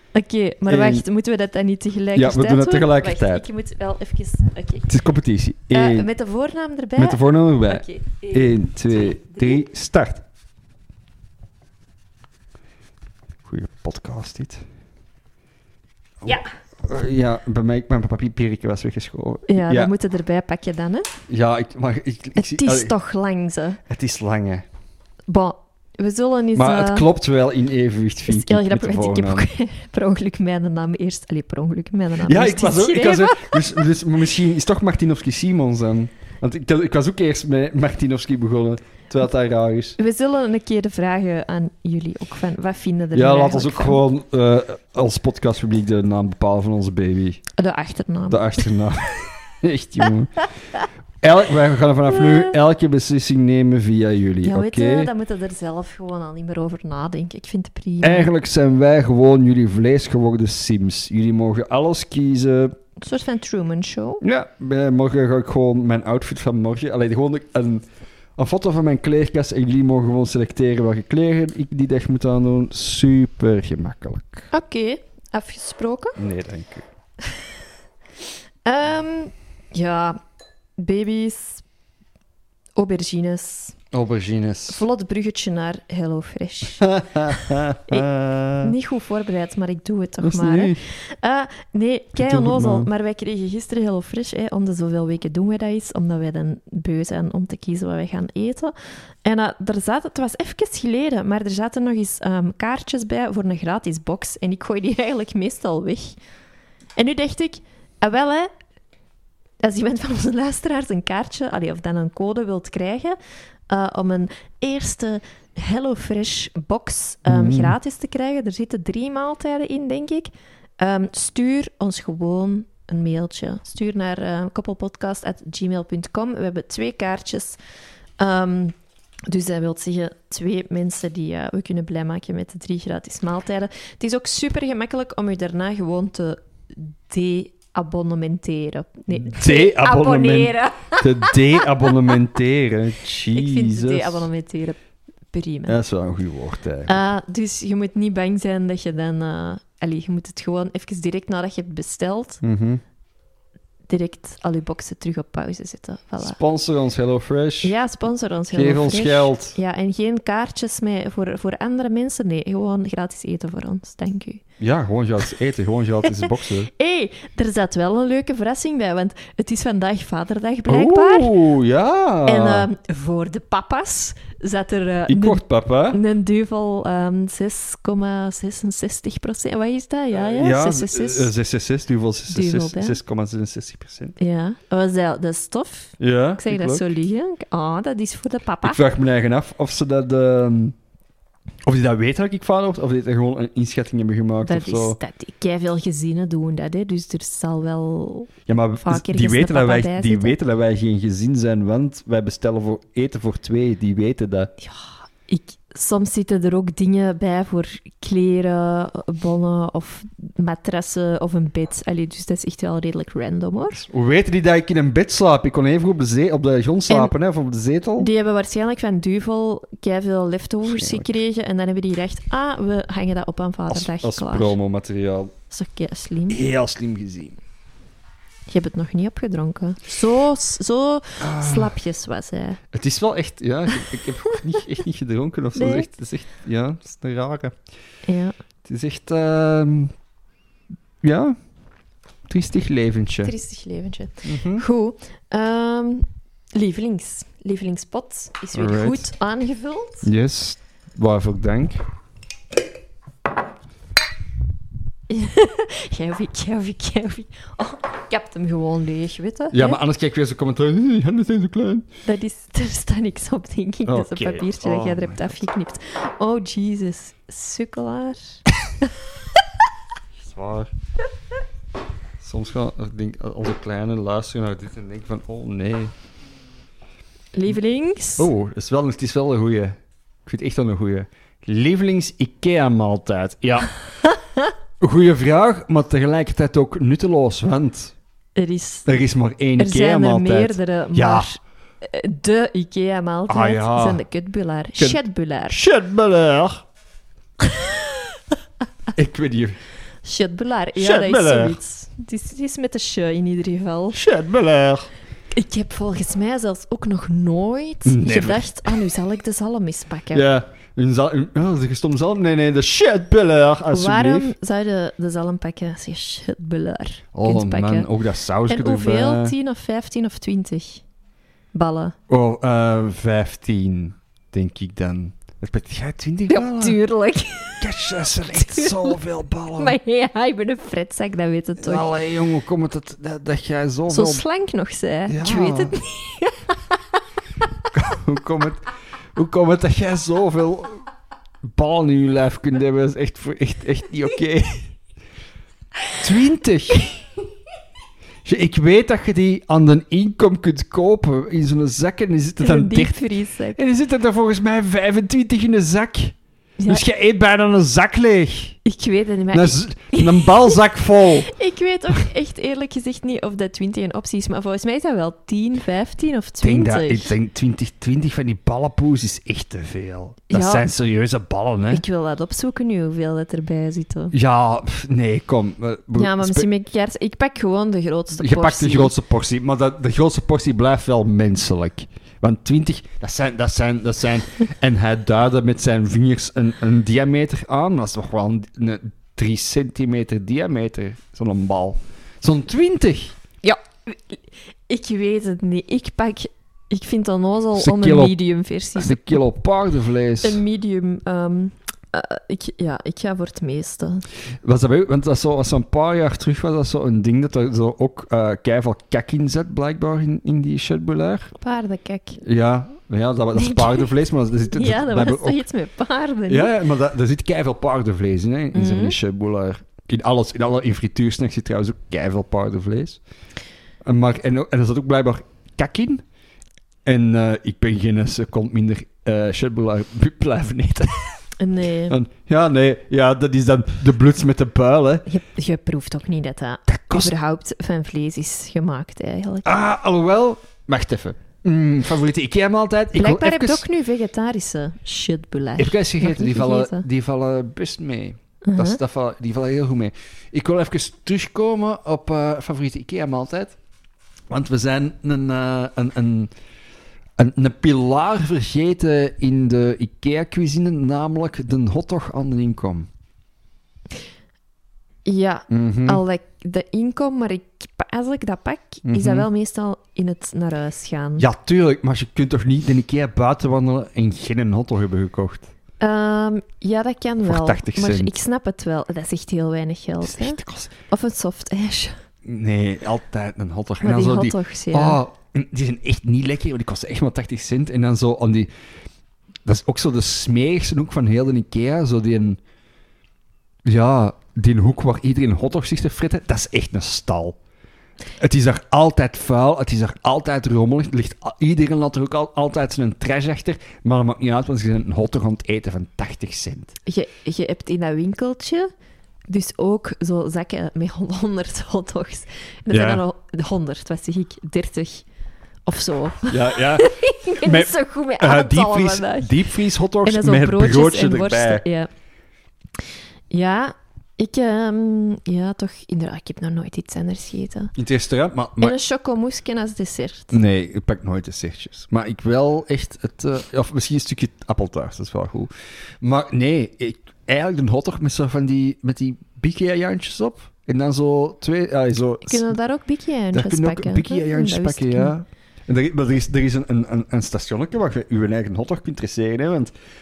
Oké, maar En- wacht, moeten we dat dan niet tegelijkertijd Ja, we doen dat doen? tegelijkertijd. Wacht, ik moet wel even... Oké. Het is competitie. Eh, Eén, met de voornaam erbij? met de voornaam erbij. Oké. één. 1, 2, drie. 3, start. Goeie podcast dit. Ja. Eh, ja, bij mij, mijn papierpierke was weggeschoven. Ja, Ja. dat moet je erbij pakken dan, hè. Ja, ik, maar ik, ik Het zie- is allee, toch lang, ze. het is lang, hè. Bon, we zullen eens... Maar eh, het klopt wel in evenwicht, is vind ik. heel met de grappig, want ik heb voornaam. ook per ongeluk mijn naam eerst... Allee, per ongeluk mijn naam Ja, eerst ik was ook... Ik was geschreven. ook dus, dus misschien is toch Martinovski Simons dan. Want ik, ik was ook eerst met Martinovski begonnen, terwijl het daar raar is. We zullen een keer de vragen aan jullie ook van... Wat vinden er Ja, nu laat ons ook eigenlijk van? gewoon eh, als podcastpubliek de naam bepalen van onze baby. De achternaam. De achternaam. Echt, jongen. Elk, wij gaan vanaf nu elke beslissing nemen via jullie, Eh. ja, oké? weet je, dan moeten we er zelf gewoon al niet meer over nadenken. Ik vind het prima. Eigenlijk zijn wij gewoon jullie vlees geworden sims. Jullie mogen alles kiezen. Een soort van Truman Show. Ja, bij morgen ga ik gewoon mijn outfit van morgen... Allee, gewoon een, een foto van mijn kleerkast en jullie mogen gewoon selecteren welke kleren ik die dag moet aandoen. Super gemakkelijk. Oké, afgesproken. Nee, dank u. Ehm, ja, baby's, aubergines. Aubergines. Vlot bruggetje naar HelloFresh. Niet goed voorbereid, maar ik doe het toch Dat is maar. niet hè. erg. Ah, nee, kei Doe het onnozel. maar. Maar wij kregen gisteren heel fris. Hè, om de zoveel weken doen we dat eens. Omdat wij dan beu zijn om te kiezen wat wij gaan eten. En eh er zaten, het was even geleden, maar er zaten nog eens ehm, kaartjes bij voor een gratis box. En ik gooi die eigenlijk meestal weg. En nu dacht ik, ah wel hè, als iemand van onze luisteraars een kaartje, allee, of dan een code wilt krijgen, eh, om een eerste HelloFresh box ehm, Mm. gratis te krijgen, er zitten drie maaltijden in, denk ik. Ehm, stuur ons gewoon een mailtje. Stuur naar eh, koppelpodcast.gmail.com. We hebben twee kaartjes. Ehm, dus dat wil zeggen twee mensen die eh, we kunnen blij maken met de drie gratis maaltijden. Het is ook super gemakkelijk om je daarna gewoon te de-abonnementeren. Nee, De-abonnement. abonneren. Te de-abonnementeren. Ik vind Jezus. de-abonnenteren prima. Dat is wel een goed woord, eigenlijk. Ah, dus je moet niet bang zijn dat je dan... eh, allee, je moet het gewoon even direct nadat je het bestelt, Mhm. direct al je boxen terug op pauze zetten. Voilà. Sponsor ons HelloFresh. Ja, sponsor ons. Geef ons HelloFresh. geld. Ja, en geen kaartjes mee voor, voor andere mensen. Nee, gewoon gratis eten voor ons. Dank u. Ja, gewoon gratis eten. Gewoon gratis boksen. Hé, hey, er zat wel een leuke verrassing bij, want het is vandaag Vaderdag blijkbaar. Oeh, Ah. ja. En ehm, voor de papa's zat er eh, Ik een, word papa. een duvel ehm 6,66 procent. Wat is dat? Ja, ja, Eh, ja 6,66. 666, duvel Duvel, hè? 6,66 procent. Ja, wat is dat? Dat is tof. Ja, Ik zeg dat klopt. zo liegen. Ah, dat is voor de papa. Ik vraag me eigen af of ze dat... ehm, of die dat weten dat ik vader word, of die er gewoon een inschatting hebben gemaakt Dat of is zo. dat. Ik veel gezinnen doen dat, hè. dus er zal wel Ja, maar Vaak dus die, ergens weten een papa dat wij, bij die zitten. weten dat wij geen gezin zijn, want wij bestellen voor eten voor twee. Die weten dat. Ik, soms zitten er ook dingen bij voor kleren, bonnen of matrassen of een bed. Allee, dus dat is echt wel redelijk random hoor. Hoe weten die dat ik in een bed slaap? Ik kon even op de, zee, op de grond slapen, hè, of op de zetel. Die hebben waarschijnlijk van Duvel veel leftovers Waarschijnlijk. gekregen. En dan hebben die recht, ah, we hangen dat op aan vaderdag Als, als klaar. promomateriaal. Dat is toch kei slim? Je Heel slim gezien. hebt het nog niet opgedronken. Zo, zo Ah. Ah. slapjes was hij. Het is wel echt, ja, ik, ik heb ook niet, echt niet gedronken of zo. Nee. Het, is echt, het is echt, ja, het is een rare. Ja. Het is echt, ehm, ja, triestig leventje. Tristig leventje. Mhm. Goed. Ehm, lievelings. Lievelingspot is weer Alright. goed aangevuld. Yes, waarvoor dank. Gavi, Gavi, Gavi. Oh, ik heb hem gewoon leeg, weet je? Ja, hè? maar anders kijk ik weer zo commentaar. Hé, hey, handen zijn zo klein. Dat is, daar staat niks op, denk ik. Dat is een Oké. papiertje dat Oh jij er my hebt afgeknipt. Oh, Jesus. Sukkelaar. Zwaar. Soms gaan ik denk, onze kleine luisteren naar dit en denken van, oh nee. Lievelings. Oh, het is wel, het is wel een goeie. Ik vind het echt wel een goeie. Lievelings IKEA-maaltijd. Ja. Goeie vraag, maar tegelijkertijd ook nutteloos, want Er, is, er is maar één er zijn er IKEA-maaltijd. meerdere, Ja. maar eh, de IKEA-maaltijd Ah, ja. zijn de kutbulaar. Kut- Shitbulaar. Shitbeleg. Ik weet niet. Shitbulaar. Ja, dat is Shitbulaar. zoiets. Het is, het is met de sh in ieder geval. Shitbeleg. Ik heb volgens mij zelfs ook nog nooit Never. gedacht, ah, nu zal ik de zalm eens pakken. Ja. Een zal, een, oh, zeg je stom zalm? Nee, nee, de shitbiller, Waarom alsjeblieft. zou je de zalm pakken als je shitbeller Oh kunt pakken? man, ook dat eh. sausje en hoeveel? erbij. 10 of 15 of 20 ballen? Oh, eh 15, denk ik dan. Heb jij 20 ballen? tuurlijk. Catch, dat zijn echt Tuurlijk. zoveel ballen. Maar ja, ik ben een fretzak, dat weet het toch. Allee, jongen, hoe komt het dat, dat, dat jij Zo zoveel... slank nog zij. Ja. Ik weet het niet. hoe, komt het, hoe komt het dat jij zoveel ballen in je lijf kunt hebben? Dat is echt, voor- echt, echt niet oké. 20. Je- Ik weet dat je die aan de inkom kunt kopen in zo'n zak en die zitten Een dan 30. diepvrieszak. En die zitten er volgens mij 25 in een zak. Ja, Dus je eet bijna een zak leeg. ik weet het niet, maar Een, z- een balzak vol. Ik weet ook echt eerlijk gezegd niet of dat 20 een optie is, maar volgens mij is dat wel 10, 15 of Ik denk 20. dat ik denk 20, 20 van die ballenpoes is echt te veel. Dat Ja. zijn serieuze ballen, hè? Ik wil dat opzoeken nu, hoeveel dat erbij zit. hoor. Ja, pff, nee, kom. eh, Ja, we- maar spe- misschien ben ik jaars- Ik pak gewoon de grootste Je pakt portie. de grootste portie, maar dat, de grootste portie blijft wel menselijk. Want 20, dat zijn, dat zijn, dat zijn... en hij duidde met zijn vingers een, een diameter aan. Dat is toch wel een, een 3 centimeter diameter, zo'n bal. Zo'n 20. Ik weet het niet. Ik pak... Ik vind het onnozel Dat is een om kilo. een medium versie. Dat is een kilo paardenvlees. Een medium... ehm, eh, ik, ja, ik ga voor het meeste. Was dat bij u? Want dat zo, was zo'n paar jaar terug was dat zo'n ding dat er zo ook eh keivel kak in zat, blijkbaar, in, in die chatboulair. Paardenkak. Ja, maar ja dat, wa- dat is paardenvlees, maar er zit... Ja, dat hebben was ook- toch iets met paarden? niet? Ja, ja, maar dat, daar zit keiveel paardenvlees in, hè, in zo'n Mhm. chatboulair. In alles, in alle in frituursnacks zit trouwens ook keiveel paardenvlees. En, maar, en, ook- en er zat ook blijkbaar kak in. En eh, ik ben geen seconde minder eh chatboulair blijven eten. Nee. En, ja, nee, ja, dat is dan de bluts met de puil, hè. Je, je proeft ook niet dat dat Dat kost überhaupt van vlees is gemaakt, eigenlijk. Ah, alhoewel... Wacht even. Mm, favoriete IKEA-maaltijd? Ik wil Blijkbaar heb je even- ook nu vegetarische shitbullet. Heb ik eens gegeten? Nog Die niet vallen, gegeten. die vallen best mee. Uh-huh. Dat is, dat vallen, die vallen heel goed mee. Ik wil even terugkomen op eh, favoriete IKEA-maaltijd. Want we zijn een, eh, een, een, een, een pilaar vergeten in de IKEA-cuisine, namelijk de hotdog aan de inkom. Ja, Mhm. al dat ik de inkom, maar ik, als ik dat pak, is Mhm. dat wel meestal in het naar huis gaan. Ja, tuurlijk, maar je kunt toch niet de IKEA buiten wandelen en geen hotdog hebben gekocht? Ehm, ja, dat kan Voor wel. 80 maar cent. ik snap het wel. Dat is echt heel weinig Dat geld. is hè. echt kost- Of een soft ijsje. Nee, altijd een hotdog. en Maar dan die zo die hotdogs, ja. Oh, en die zijn echt niet lekker, want die kosten echt maar 80 cent. En dan zo aan die... Dat is ook zo de smerigste hoek van heel de Ikea. Zo die... een- Ja, die hoek waar iedereen hotdogs zich te fritten. Dat is echt een stal. Het is daar altijd vuil, het is daar altijd rommelig. Er ligt, al- iedereen laat er ook al- altijd zijn trash achter. Maar dat maakt niet uit, want ze zijn een hotdog aan het eten van 80 cent. Je, je hebt in dat winkeltje dus ook zo zakken met 100 hotdogs. En dat Ja. zijn dan al 100, wat zeg ik, 30 of zo. Ja, ja. Ik ben Met- niet zo goed met Eh, aantallen diepvries, vandaag. diepvries En hotdogs dan met zo het broodjes broodje en worsten. erbij. Ja. ja, ik... ehm, ja, toch. Inderdaad, ik heb nog nooit iets anders gegeten. In het restaurant, maar... maar En een chocomousse als dessert. Nee, ik pak nooit de sertjes. Maar ik wel echt het... eh, of misschien een stukje appeltaart, dat is wel goed. Maar nee, ik, eigenlijk een hotdog met zo van die, met die bikkie-jantjes op. En dan zo twee... ah, zo, Kunnen we daar ook daar bikkie-eindjes kun je pakken? ook bikkie-jantjes Hm, dat wist pakken, ik niet. ja. En er, maar er is, er is een, een, een, een stationnetje waar je je eigen hotdog kunt traceren. Hè, want